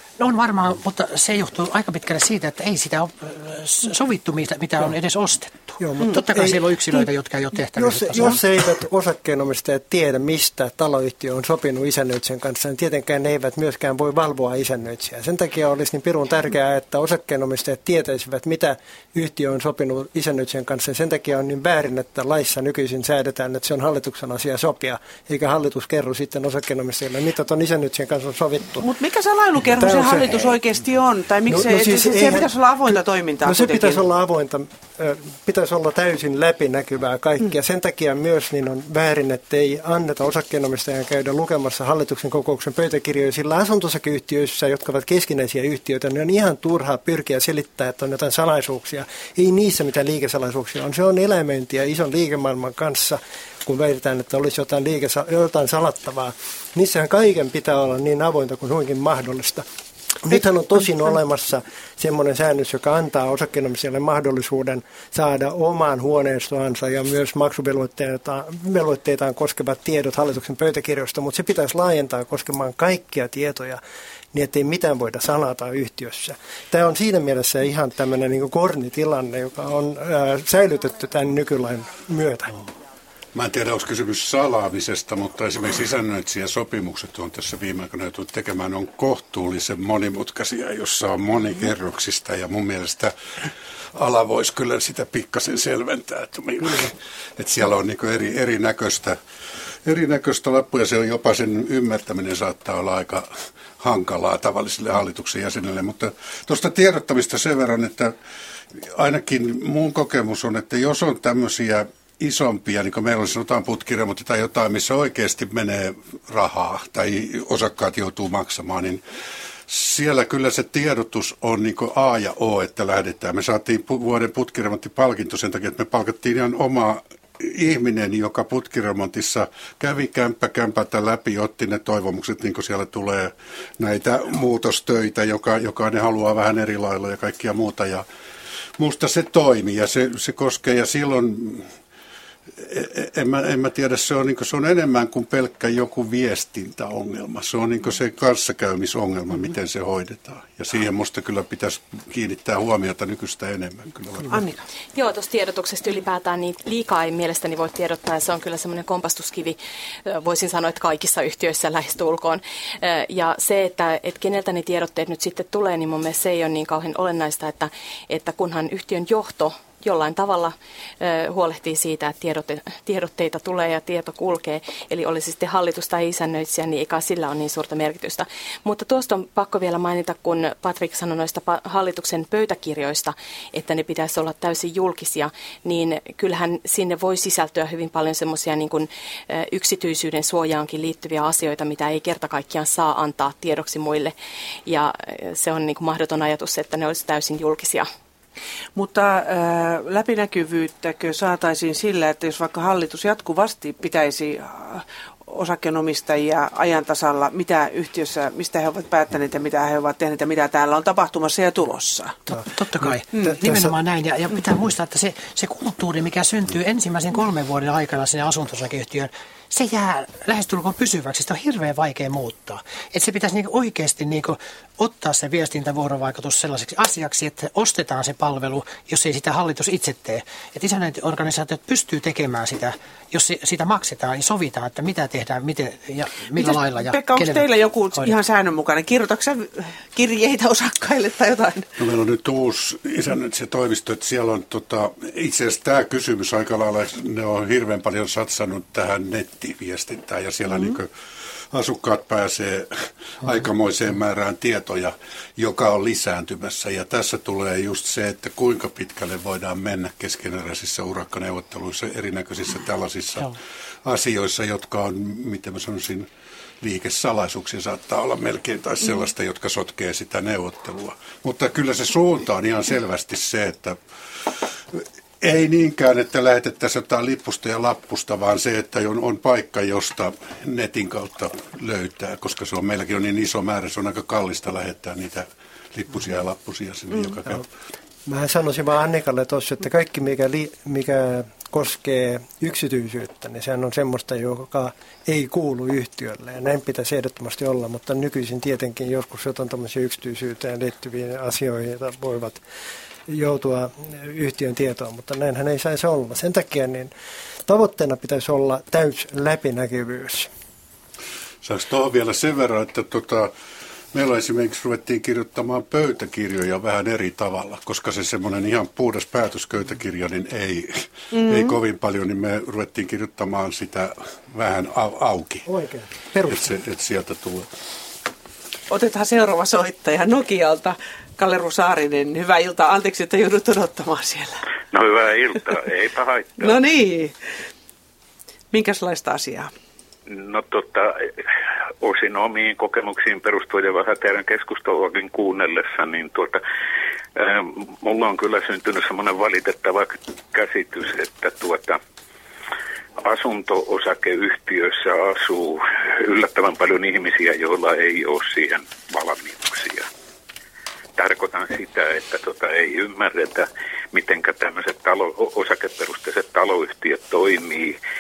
No on varmaan, mutta se johtuu aika pitkälle siitä, että ei sitä ole sovittu, mitä on edes ostettu. Joo, mutta Totta kai ei, siellä on yksilöitä, jotka ei ole tehtäviä. Jos, jos eivät osakkeenomistajat tiedä, mistä taloyhtiö on sopinut isännöitsijän kanssa, niin tietenkään ne eivät myöskään voi valvoa isännöitsijää. Sen takia olisi niin pirun tärkeää, että osakkeenomistajat tietäisivät, mitä yhtiö on sopinut isännöitsijän kanssa. Ja sen takia on niin väärin, että laissa nykyisin säädetään, että se on hallituksen asia sopia, eikä hallitus kerro sitten osakkeenomistajille, mitä tuon isännöitsijän kanssa on sovittu. Mutta mikä se lailukerho se hallitus oikeasti on? Tai miksi no, no siis se, se pitäisi olla avointa toimintaa No se kuitenkin. pitäisi olla avointa, pitäisi olla täysin läpinäkyvää kaikkia. Mm. Sen takia myös niin on väärin, että ei anneta osakkeenomistajan käydä lukemassa hallituksen kokouksen pöytäkirjoja, sillä asuntosakeyhtiöissä, jotka ovat keskinäisiä yhtiöitä, niin on ihan turhaa pyrkiä selittää, että on jotain salaisuuksia. Ei niissä mitään liikesalaisuuksia on. Se on elämöintiä ison liikemaailman kanssa kun väitetään, että olisi jotain, liike, jotain salattavaa. Niissähän kaiken pitää olla niin avointa kuin suinkin mahdollista. Nythän on tosin olemassa semmoinen säännös, joka antaa osakkeenomistajille mahdollisuuden saada omaan huoneistoansa ja myös maksuvelvoitteitaan koskevat tiedot hallituksen pöytäkirjoista, mutta se pitäisi laajentaa koskemaan kaikkia tietoja niin ettei mitään voida salata yhtiössä. Tämä on siinä mielessä ihan tämmöinen niin kornitilanne, joka on ää, säilytetty tämän nykylain myötä. Mä en tiedä, onko kysymys salaamisesta, mutta esimerkiksi sopimukset on tässä viime aikoina joutunut tekemään, on kohtuullisen monimutkaisia, jossa on monikerroksista ja mun mielestä ala voisi kyllä sitä pikkasen selventää, että, että siellä on niin eri, erinäköistä, erinäköistä lappuja, se on jopa sen ymmärtäminen saattaa olla aika hankalaa tavallisille hallituksen jäsenille, mutta tuosta tiedottamista sen verran, että ainakin mun kokemus on, että jos on tämmöisiä isompia, niin kuin meillä on sanotaan putkiremontti tai jotain, missä oikeasti menee rahaa tai osakkaat joutuu maksamaan, niin siellä kyllä se tiedotus on niin A ja O, että lähdetään. Me saatiin vuoden putkiremonttipalkinto sen takia, että me palkattiin ihan omaa ihminen, joka putkiremontissa kävi kämppä kämpätä läpi, otti ne toivomukset, niin kuin siellä tulee näitä muutostöitä, joka, joka ne haluaa vähän eri lailla ja kaikkia muuta. Ja musta se toimii ja se, se koskee ja silloin en mä, en mä tiedä, se on, niin kuin, se on enemmän kuin pelkkä joku viestintäongelma. Se on niin se kanssakäymisongelma, mm-hmm. miten se hoidetaan. Ja siihen musta kyllä pitäisi kiinnittää huomiota nykyistä enemmän. Kyllä. Annika. Joo, tuosta tiedotuksesta ylipäätään niin liikaa ei mielestäni voi tiedottaa. Ja se on kyllä semmoinen kompastuskivi, voisin sanoa, että kaikissa yhtiöissä lähestulkoon. Ja se, että, että keneltä ne tiedotteet nyt sitten tulee, niin mun mielestä se ei ole niin kauhean olennaista, että, että kunhan yhtiön johto jollain tavalla huolehtii siitä, että tiedote, tiedotteita tulee ja tieto kulkee. Eli olisi sitten hallitus tai isännöitsijä, niin eikä sillä ole niin suurta merkitystä. Mutta tuosta on pakko vielä mainita, kun Patrick sanoi noista hallituksen pöytäkirjoista, että ne pitäisi olla täysin julkisia, niin kyllähän sinne voi sisältyä hyvin paljon semmoisia niin yksityisyyden suojaankin liittyviä asioita, mitä ei kerta kaikkiaan saa antaa tiedoksi muille. Ja se on niin kuin mahdoton ajatus, että ne olisi täysin julkisia. Mutta äh, läpinäkyvyyttäkö saataisiin sillä, että jos vaikka hallitus jatkuvasti pitäisi äh, osakkeenomistajia ajan tasalla, mitä yhtiössä, mistä he ovat päättäneet ja mitä he ovat tehneet ja mitä täällä on tapahtumassa ja tulossa. Totta kai, mm. nimenomaan näin. Ja, ja pitää muistaa, että se, se kulttuuri, mikä syntyy ensimmäisen kolmen vuoden aikana sinne asuntosakeyhtiöön, se jää lähestulkoon pysyväksi. Sitä on hirveän vaikea muuttaa. Että se pitäisi niinku oikeasti niinku ottaa se viestintävuorovaikutus sellaiseksi asiaksi, että ostetaan se palvelu, jos ei sitä hallitus itse tee. Että isännöintiorganisaatiot pystyy tekemään sitä, jos sitä maksetaan, niin sovitaan, että mitä tehdään, miten ja millä Mites, lailla. Ja Pekka, onko teillä joku hoidetaan? ihan säännönmukainen? Kirjoitatko kirjeitä osakkaille tai jotain? No, meillä on nyt uusi isännöitsijätoimisto, että siellä on tota, itse asiassa tämä kysymys aika lailla, ne on hirveän paljon satsannut tähän nettiviestintään ja siellä mm-hmm. niin asukkaat pääsee aikamoiseen määrään tietoja, joka on lisääntymässä. Ja tässä tulee just se, että kuinka pitkälle voidaan mennä keskeneräisissä urakkaneuvotteluissa, erinäköisissä tällaisissa asioissa, jotka on, miten mä sanoisin, liikesalaisuuksia saattaa olla melkein tai sellaista, jotka sotkee sitä neuvottelua. Mutta kyllä se suunta on ihan selvästi se, että ei niinkään, että lähetettäisiin jotain lippusta ja lappusta, vaan se, että on, on paikka, josta netin kautta löytää, koska se on meilläkin on niin iso määrä, se on aika kallista lähettää niitä lippusia ja lappusia sinne mm, joka käy. Mä sanoisin vaan Annikalle tuossa, että kaikki mikä, li, mikä koskee yksityisyyttä, niin sehän on semmoista, joka ei kuulu yhtiölle. Ja näin pitäisi ehdottomasti olla, mutta nykyisin tietenkin joskus jotain tämmöisiä yksityisyyteen liittyviä asioihin, joita voivat joutua yhtiön tietoon, mutta näinhän ei saisi olla. Sen takia niin tavoitteena pitäisi olla täys läpinäkyvyys. Saanko tuohon vielä sen verran, että tota, meillä esimerkiksi ruvettiin kirjoittamaan pöytäkirjoja vähän eri tavalla, koska se semmoinen ihan puhdas päätösköytäkirja, niin ei, mm-hmm. ei kovin paljon, niin me ruvettiin kirjoittamaan sitä vähän au- auki. Oikein, Että se, et sieltä tulee. Otetaan seuraava soittaja Nokialta. Kalle Saarinen, hyvää iltaa. Anteeksi, että joudut odottamaan siellä. No hyvää iltaa, eipä haittaa. no niin. Minkälaista asiaa? No tota, osin omiin kokemuksiin perustuen ja vähän teidän keskusteluakin kuunnellessa, niin tuota, ää, mulla on kyllä syntynyt semmoinen valitettava käsitys, että tuota, asunto-osakeyhtiöissä asuu yllättävän paljon ihmisiä, joilla ei ole siihen valmiuksia. Tarkoitan sitä, että tota, ei ymmärretä, miten tämmöiset talo, osakeperusteiset taloyhtiöt toimii,